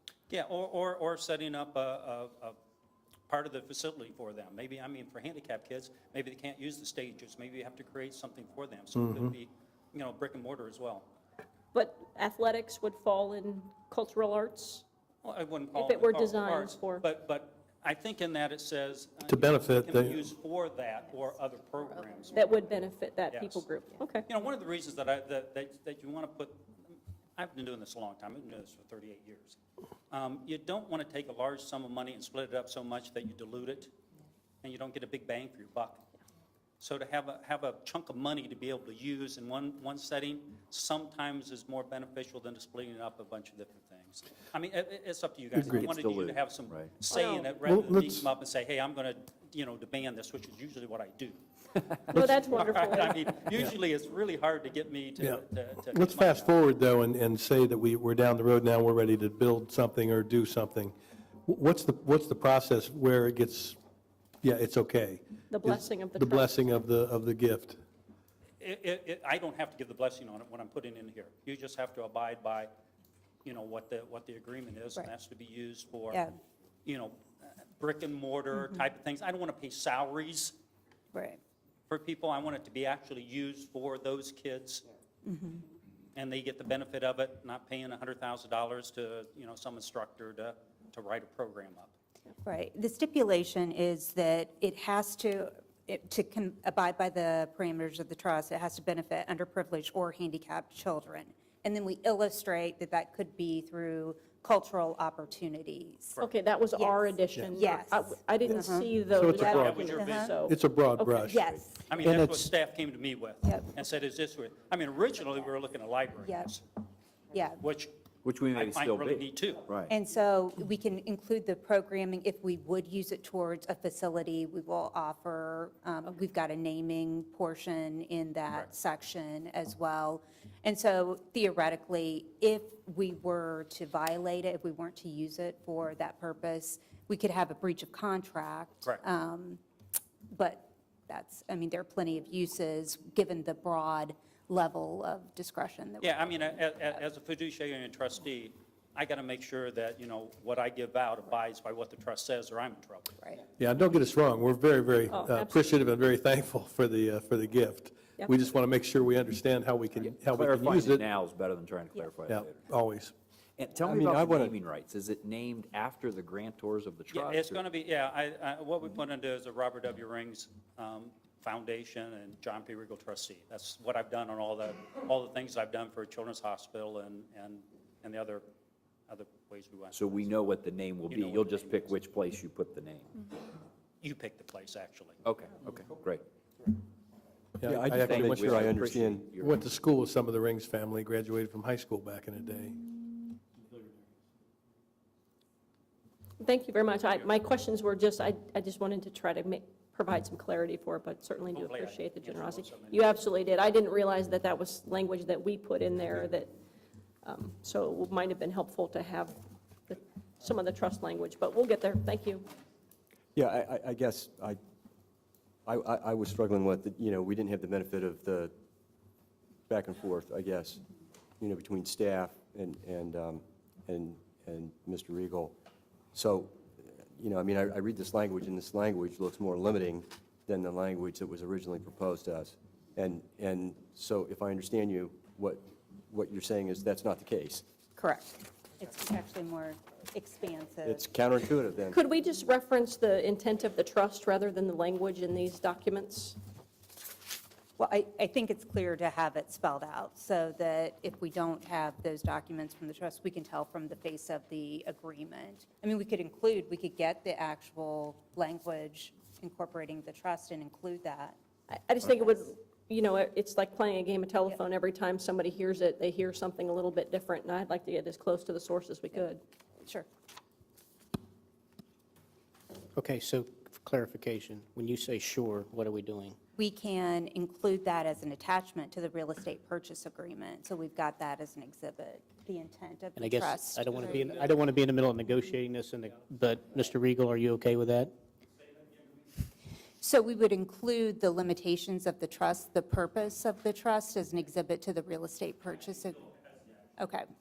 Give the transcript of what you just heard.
Yeah, or, or, or setting up a, a, a part of the facility for them. Maybe, I mean, for handicapped kids, maybe they can't use the stages, maybe you have to create something for them. So it Mm-hmm. could be, you know, brick and mortar as well. But athletics would fall in cultural arts? Well, I wouldn't call it. If it were cultural designed arts, for- But, but I think in that it says. uh, To you know, benefit Can be the- used for that or other programs. That would benefit that people Yes. group? Okay. You know, one of the reasons that I, that, that that you want to put, I've been doing this a long time, I've been doing this for 38 years. Um, You don't want to take a large sum of money and split it up so much that you dilute it, and you don't get a big bang for your buck. So to have a, have a chunk of money to be able to use in one, one setting sometimes is more beneficial than to splitting it up a bunch of different things. I mean, it, it's up to you guys. I wanted you to dilute, have some right. say in Well- it rather Well, than beat let's- them up and say, hey, I'm going to, you know, demand this, which is usually what I do. No, Oh, that's wonderful. I mean, usually it's really hard to get me to. Yeah. to- to Let's get my- fast forward, though, and, and say that we, we're down the road now, we're ready to build something or do something. Wh- What's the, what's the process where it gets, yeah, it's okay? The blessing of the The trust. blessing of the, of the gift. It, it, it- I don't have to give the blessing on it when I'm putting in here. You just have to abide by, you know, what the, what the agreement is, and Right. that's to be used for, Yeah. you know, brick and mortar type of things. I don't want to pay salaries Right. for people. I want it to be actually used for those kids. And they get the benefit of it, not paying $100,000 to, you know, some instructor to, to write a program up. Right. The stipulation is that it has to, it- to con- abide by the parameters of the trust, it has to benefit underprivileged or handicapped children. And then we illustrate that that could be through cultural opportunities. Okay, that was our Yes. addition. not- Yes. Uh-huh. I I didn't see those. it's a broad- That was your vision. so- It's a broad brush. Yes, I mean, And that's what it's- staff came to me with Yep. and said, is this, where-" I mean, originally, we were looking at Yep. libraries, yeah. which Which we I may might still really be. need too. Right. And so we can include the programming, if we would use it towards a facility, we will offer, um, we've got a naming portion in that section as well. And so theoretically, if we were to violate it, if we weren't to use it for that purpose, we could have a breach of contract. Correct. Um, But that's, I mean, there are plenty of uses, given the broad level of discretion that we Yeah, I mean, a- a- as a fiduciary and a trustee, I got to make sure that, you know, what I give out abides by what the trust says, or I'm in trouble. right. Yeah, don't get us wrong, we're very, very uh, Oh, absolutely. appreciative and very thankful for the, uh, for the gift. We just want to make sure we understand how we can, how we can Clarifying use it it. now is better than trying to clarify it Yeah, later. always. And tell I me mean, I about the wanna- naming rights. Is it named after the grantors of the Yeah, trust? it's or- going to be, yeah, I, I- what we put into is the Robert W. Rings um, Foundation and John P. Regal trustee. That's what I've done on all the, all the things I've done for Children's Hospital and, and, and the other, other ways we went. So we know what the name will be. know what You'll the just name pick is. which place you put the name. You pick the place, actually. Okay, okay, great. Yeah, I actually just want to Thank you. make sure I Appreciate understand. your- Went to school with some of the Rings family, graduated from high school back in the day. Thank you very much. I, my questions were just, I, I just wanted to try to make, provide some clarity for it, but certainly do Hopefully I appreciate the answered generosity. most of them. You absolutely did. I didn't realize that that was language that we put in there that, um, so it might have been helpful to have the- some of the trust language, but we'll get there. Thank you. Yeah, I, I- I guess I, I, I I was struggling with, the- you know, we didn't have the benefit of the back and forth, I guess, you know, between staff and, and, um, and, and Mr. Regal. So, you know, I mean, I, I read this language, and this language looks more limiting than the language that was originally proposed to us. And, and so if I understand you, what, what you're saying is that's not the case. Correct. It's actually more expansive. It's counterintuitive then. Could we just reference the intent of the trust rather than the language in these documents? Well, I, I think it's clear to have it spelled out so that if we don't have those documents from the trust, we can tell from the face of the agreement. I mean, we could include, we could get the actual language incorporating the trust and include that. I, I just think it would, you know, it- it's like playing a game of telephone. Every time somebody hears it, they hear something a little bit different, and I'd like to get as close to the source as we could. Sure. Okay, so for clarification, when you say sure, what are we doing? We can include that as an attachment to the real estate purchase agreement. So we've got that as an exhibit, the intent of And I the guess, trust. I don't want to be, in- I don't want to be in the middle of negotiating this, and, the- but, Mr. Regal, are you okay with that? So we would include the limitations of the trust, the purpose of the trust as an exhibit to the real estate purchase. ag- Okay.